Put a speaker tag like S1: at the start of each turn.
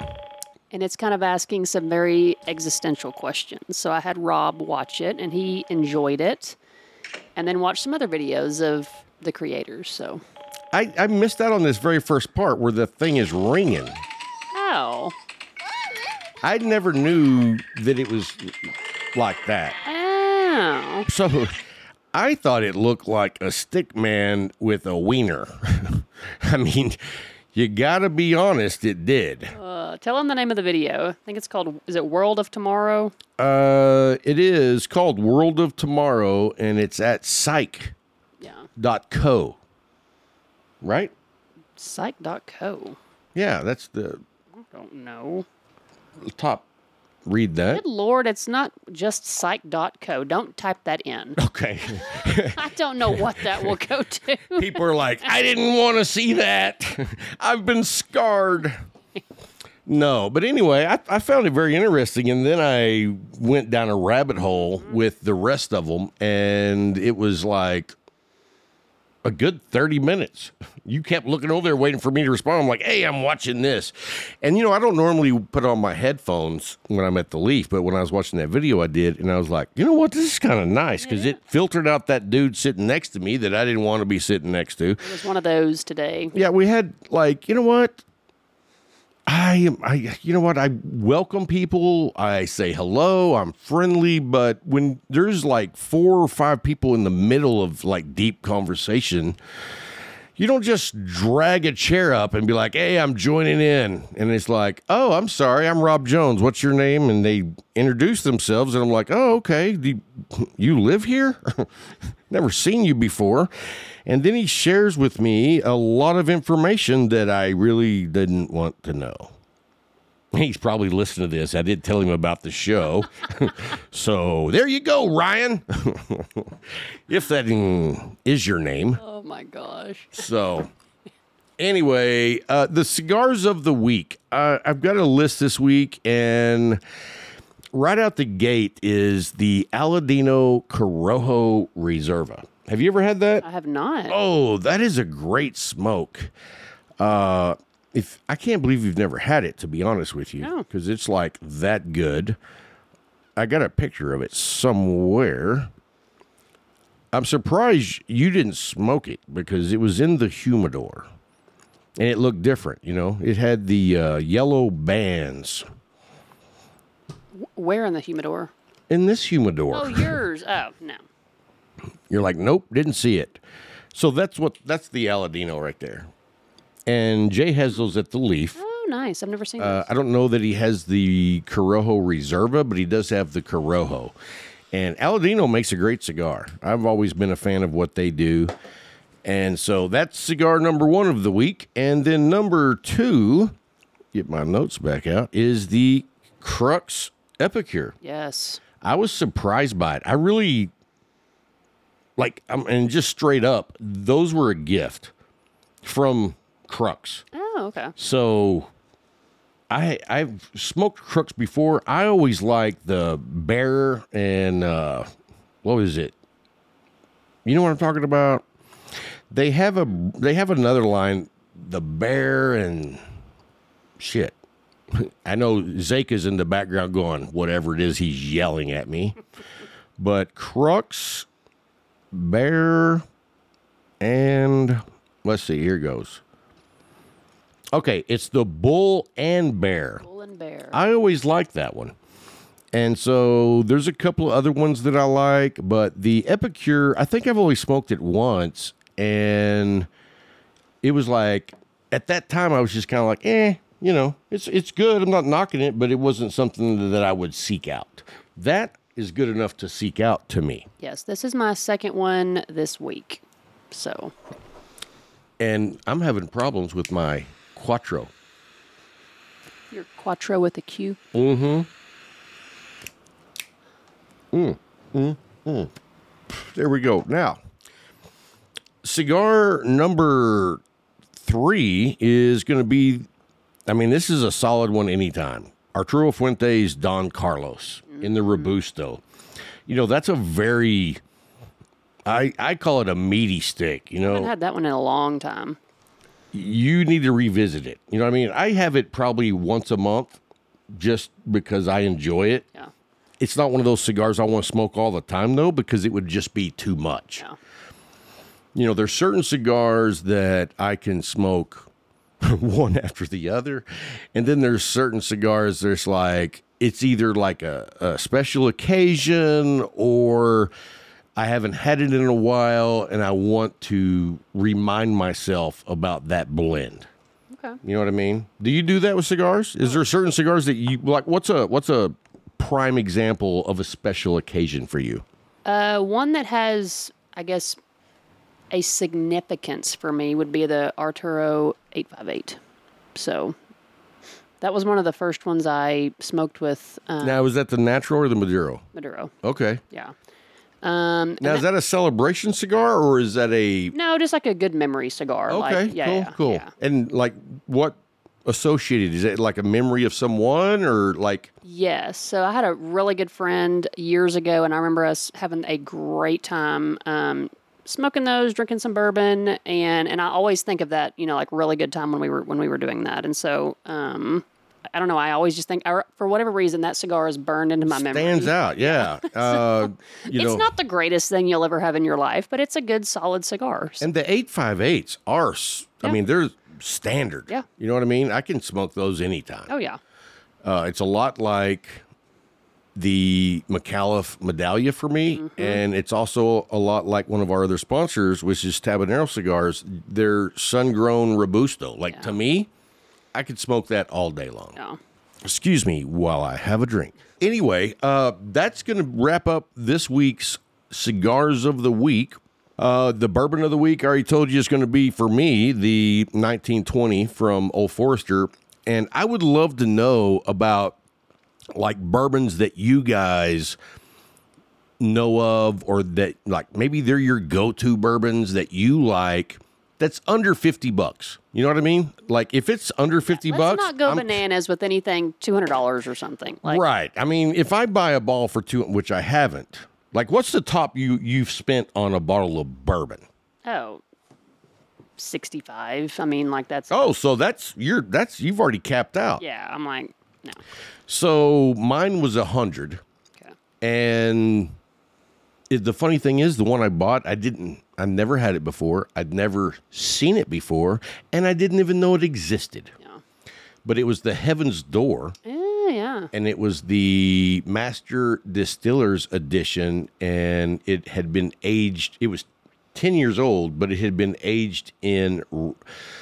S1: and it's kind of asking some very existential questions. So I had Rob watch it, and he enjoyed it, and then watched some other videos of the creators. So,
S2: i, I missed out on this very first part where the thing is ringing
S1: oh,
S2: i never knew that it was like that
S1: oh,
S2: so i thought it looked like a stick man with a wiener i mean you gotta be honest it did
S1: uh, tell him the name of the video. I think it's called. Is it World of Tomorrow?
S2: uh, it is called world of tomorrow and it's at psych.co
S1: Yeah,
S2: right
S1: Psych.co.
S2: Yeah, that's the
S1: I don't know.
S2: top read that.
S1: Good lord, it's not just psych.co. Don't type that in.
S2: Okay.
S1: I don't know what that will go to.
S2: People are like, I didn't want to see that. I've been scarred. No, but anyway, I, I found it very interesting, and then I went down a rabbit hole with the rest of them, and it was like a good 30 minutes. You kept looking over there waiting for me to respond. I'm like, hey, I'm watching this. And, you know, I don't normally put on my headphones when I'm at the Leaf, but when I was watching that video, I did. And I was like, you know what? This is kind of nice because it filtered out that dude sitting next to me that I didn't want to be sitting next to.
S1: It was one of those today.
S2: Um, Yeah, we had, like, you know what? I am, I, you know what? I welcome people. I say hello. I'm friendly. But when there's like four or five people in the middle of like deep conversation, you don't just drag a chair up and be like, hey, I'm joining in. And it's like, oh, I'm sorry. I'm Rob Jones. What's your name? And they introduce themselves. And I'm like, oh, okay. Do you, you live here? Never seen you before. And then he shares with me a lot of information that I really didn't want to know. He's probably listening to this. I did tell him about the show. so there you go, Ryan. if that mm, is your name.
S1: Oh my gosh.
S2: So, anyway, uh, the cigars of the week. Uh, I've got a list this week, and right out the gate is the Aladino Corojo Reserva. Have you ever had that?
S1: I have not.
S2: Oh, that is a great smoke. Uh, if I can't believe you've never had it, to be honest with you,
S1: No.
S2: because it's like that good. I got a picture of it somewhere. I'm surprised you didn't smoke it because it was in the humidor, and it looked different. You know, it had the uh, yellow bands
S1: Where in the humidor?
S2: in this humidor.
S1: Oh, yours. Oh, no.
S2: You're like, nope, didn't see it. So that's what that's the Aladino right there. And Jay has those at the Leaf.
S1: Oh, nice. I've never seen
S2: Uh, I don't know that he has the Corojo Reserva, but he does have the Corojo. And Aladino makes a great cigar. I've always been a fan of what they do. And so that's cigar number one of the week. And then number two, get my notes back out, is the Crux Epicure.
S1: Yes.
S2: I was surprised by it. I really like, um, and just straight up, those were a gift from Crux.
S1: Oh, okay.
S2: So, I I've smoked Crux before. I always like the bear and uh, what was it? You know what I'm talking about? They have a they have another line, the bear and shit. I know Zake is in the background going, whatever it is, he's yelling at me. But Crux, Bear, and let's see, here goes. Okay, it's the Bull and Bear.
S1: Bull and bear.
S2: I always like that one. And so there's a couple of other ones that I like, but the Epicure, I think I've only smoked it once. And it was like, at that time, I was just kind of like, eh, you know, it's, it's good. I'm not knocking it, but it wasn't something that I would seek out. That is good enough to seek out to me.
S1: yes, this is my second one this week. So,
S2: And I'm having problems with my Quattro.
S1: your quattro with a Q.
S2: There we go. Now, cigar number three is going to be, I mean, this is a solid one anytime. Arturo Fuentes Don Carlos in
S1: Mm-hmm.
S2: the Robusto. You know, that's a very, I, I call it a meaty stick. You
S1: I haven't
S2: know,
S1: had that one in a long time.
S2: you need to revisit it. You know what I mean? I have it probably once a month just because I enjoy it.
S1: Yeah.
S2: It's not one of those cigars I want to smoke all the time, though, because it would just be too much.
S1: Yeah.
S2: you know, there's certain cigars that I can smoke one after the other. And then there's certain cigars there's like it's either like a, a special occasion or I haven't had it in a while and I want to remind myself about that blend.
S1: Okay.
S2: You know what I mean? Do you do that with cigars? Is there certain cigars that you like what's a what's a prime example of a special occasion for you?
S1: Uh, one that has, I guess, a significance for me would be the Arturo 858. So That was one of the first ones I smoked with um,
S2: Now, is that the natural or the Maduro?
S1: Maduro.
S2: Okay.
S1: Yeah. Um,
S2: Now, is that a celebration cigar or is that a.
S1: no, just like a good memory cigar. like-
S2: Okay,
S1: yeah,
S2: cool,
S1: yeah,
S2: cool.
S1: yeah.
S2: And like what associated? Is it like a memory of someone or like.
S1: Yes. So I had a really good friend years ago, and I remember us having a great time um, smoking those, drinking some bourbon, and and I always think of that, you know, like really good time when we were when we were doing that. And so um, I don't know. I always just think, I, for whatever reason, that cigar is burned into my memory.
S2: Stands out, yeah. Uh, you
S1: It's
S2: know,
S1: not the greatest thing you'll ever have in your life, but it's a good, solid cigar. So-
S2: And the 858s are, s I I mean, they're standard.
S1: Yeah.
S2: You know what I mean? I can smoke those anytime.
S1: oh yeah.
S2: Uh, it's a lot like the McAuliffe Medallia for me. And it's also a lot like one of our other sponsors, which is Tabanero Cigars. They're sun grown Robusto. Like to me, I could smoke that all day long.
S1: No.
S2: Excuse me while I have a drink. Anyway, uh, that's going to wrap up this week's cigars of the week. Uh, the bourbon of the week, I already told you, is going to be for me the 1920 from Old Forester. And I would love to know about like bourbons that you guys know of or that like maybe they're your go-to bourbons that you like that's under 50 bucks. You know what I mean? Like if it's under 50
S1: Let's
S2: bucks,
S1: not go
S2: I'm-
S1: bananas with anything two hundred dollars or something. Like
S2: right. I mean, if I buy a ball for two, which I haven't, like, what's the top you you've spent on a bottle of bourbon?
S1: oh. 65. I mean, like that's.
S2: Oh, so that's you're that's you've already capped out.
S1: Yeah, I'm like, no.
S2: So mine was a hundred,
S1: Okay.
S2: and it, the funny thing is, the one I bought, I didn't, I never had it before, I'd never seen it before, and I didn't even know it existed.
S1: Yeah.
S2: But it was the Heaven's Door.
S1: Eh, yeah.
S2: and it was the Master Distillers edition, and it had been aged. It was ten years old, but it had been aged in r-